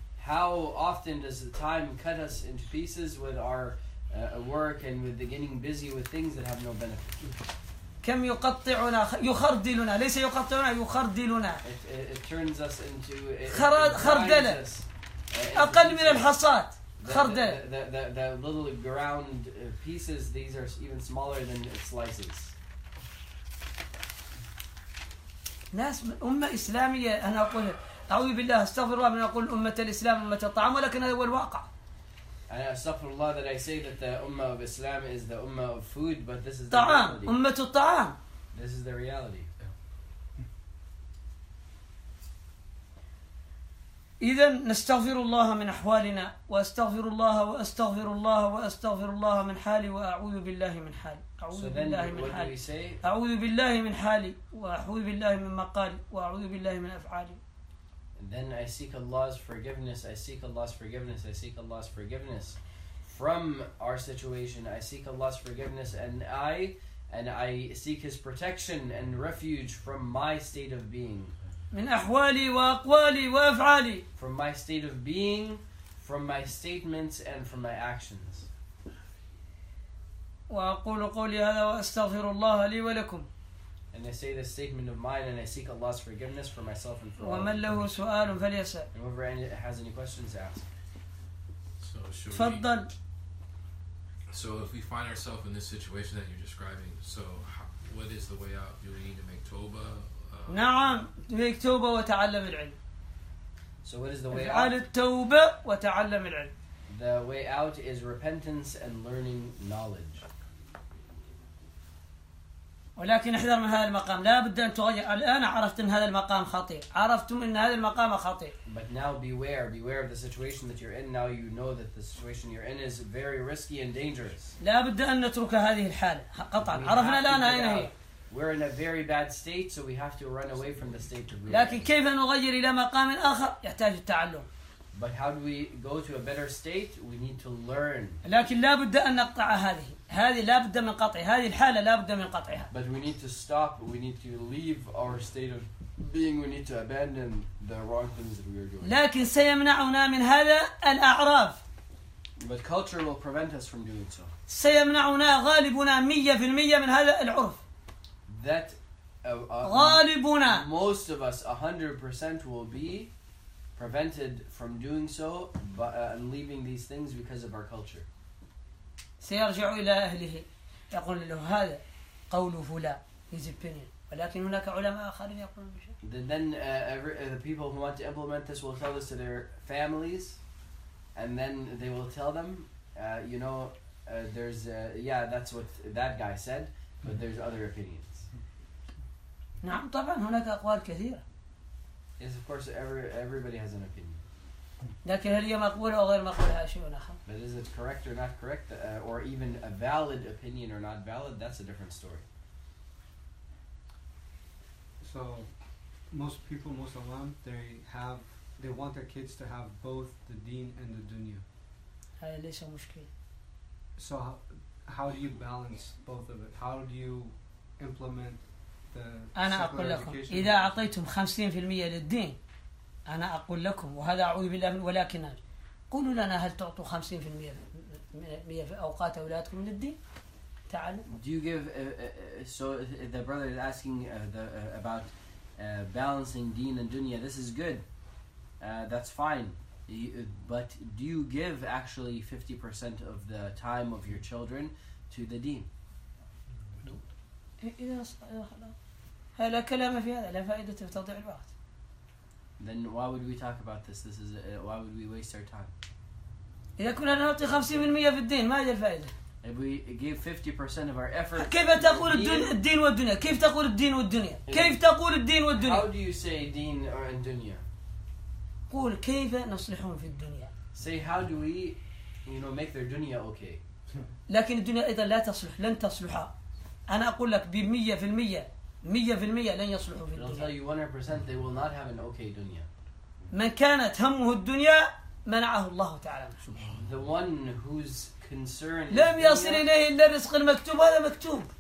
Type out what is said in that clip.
How often does the time cut us into pieces with our uh, work and with the getting busy with things that have no benefit? كم يقطعنا خ- يخردلنا ليس يقطعنا يخردلنا It, it, it turns us into. It, it خرد- grinds خردلة. us. Uh, أقل من it- الحصاد the- خردلة The, the, the, the little ground uh, pieces, these are even smaller than slices. ناس من أمة إسلامية أنا أقول أعوذ بالله استغفر الله من أقول أمة الإسلام أمة الطعام ولكن هذا هو الواقع And astaghfirullah that I say that the ummah of Islam is the ummah of food, but this is the طعام reality. أمة الطعام This is the reality. إذا نستغفر الله من أحوالنا وأستغفر الله وأستغفر الله وأستغفر الله من حالي وأعوذ بالله من حالي So أعوذ then, بالله من what do حالي we say? أعوذ بالله من حالي وأعوذ بالله من مقالي وأعوذ بالله من أفعالي Then I seek Allah's forgiveness. I seek Allah's forgiveness. I seek Allah's forgiveness from our situation. I seek Allah's forgiveness, and I and I seek His protection and refuge from my state of being, من أحوالي وأقوالي وأفعالي from my state of being, from my statements and from my actions. وأقول قولي هذا وأستغفر الله لي ولكم And I say this statement of mine, and I seek Allah's forgiveness for myself and for all. ومن له سؤال فليسأل And whoever any- has any questions, ask. So should we, تفضل So if we find ourselves in this situation that you're describing, so how, what is the way out? Do we need to make tawbah? Uh, نعم ليك توبة وتعلم العلم So, what is the way افعل out? التوبة وتعلم العلم The way out is repentance and learning knowledge. ولكن احذر من هذا المقام لا بد أن تغير الآن عرفت أن هذا المقام خطير عرفتم أن هذا المقام خطير But now beware, beware of the situation that you're in. Now you know that the situation you're in is very risky and dangerous. لا بد أن نترك هذه الحالة We قطعا have عرفنا to الآن get أين هي out. We're in a very bad state, so we have to run away from the state that we're لكن in. كيف نغير إلى مقام آخر يحتاج التعلم But how do we go to a better state? We need to learn. لكن لا بد أن نقطع هذه هذه لا بد من قطع هذه الحالة لا بد من قطعها But we need to stop. We need to leave our state of being. We need to abandon the wrong things that we are doing. لكن سيمنعنا من هذا الأعراف But culture will prevent us from doing so. سيمنعنا غالبنا 100% من هذا العرف That uh, uh, غالبنا most of us, 100%, will be prevented from doing so by, uh, and leaving these things because of our culture. سيرجع إلى أهله يقول له هذا قول فلان his opinion ولكن هناك علماء آخرين يقولون بشيء Then, then uh, every, uh, the people who want to implement this will tell this to their families, and then they will tell them, uh, you know, uh, there's, uh, yeah, that's what that guy said, but there's other opinions. نعم طبعا هناك أقوال كثيرة Yes, of course, every, everybody has an opinion. لكن هل هي مقبولة أو غير مقبولة هذا شيء آخر But is it correct or not correct, uh, or even a valid opinion or not valid, that's a different story. So, most people, most Muslim, they have, they want their kids to have both the Deen and the Dunya. هذا ليس مشكلة So, how, how do you balance both of it? How do you implement the أنا secular أقول لكم education? إذا أعطيتم 50% للدين أنا أقول لكم وهذا أعوذ بالله من ولكن قولوا لنا هل تعطوا 50% من- مية في أوقات أولادكم للدين تعالوا Do you give? Uh, uh, uh, so uh, the brother is asking uh, the, uh, about uh, balancing deen and dunya. This is good. Uh, that's fine. You, uh, but do you give actually fifty percent of the time of your children to the deen? إذا ص- إذا خلاص. هذا لا كلام في هذا لا فائدة في تضييع الوقت Then why would we talk about this? This is uh, why would we waste our time? إذا كنا نعطي 50% في الدين ما هي الفائدة If we gave fifty percent of our effort, كيف to the تقول الدين, deen, الدين والدنيا كيف تقول الدين والدنيا كيف تقول الدين How والدنيا do you say deen or and dunya? قول كيف نصلحون في الدنيا Say how do we, you know, make their dunya okay? لكن الدنيا ايضا لا تصلح لن تصلح انا اقول لك ب 100% 100% لن يصلحوا في I'll tell الدنيا you one hundred percent they will not have an okay dunya. من كانت همه الدنيا منعه الله تعالى The one whose concern is لم يصل dunya, إليه إلا الرزق المكتوب هذا مكتوب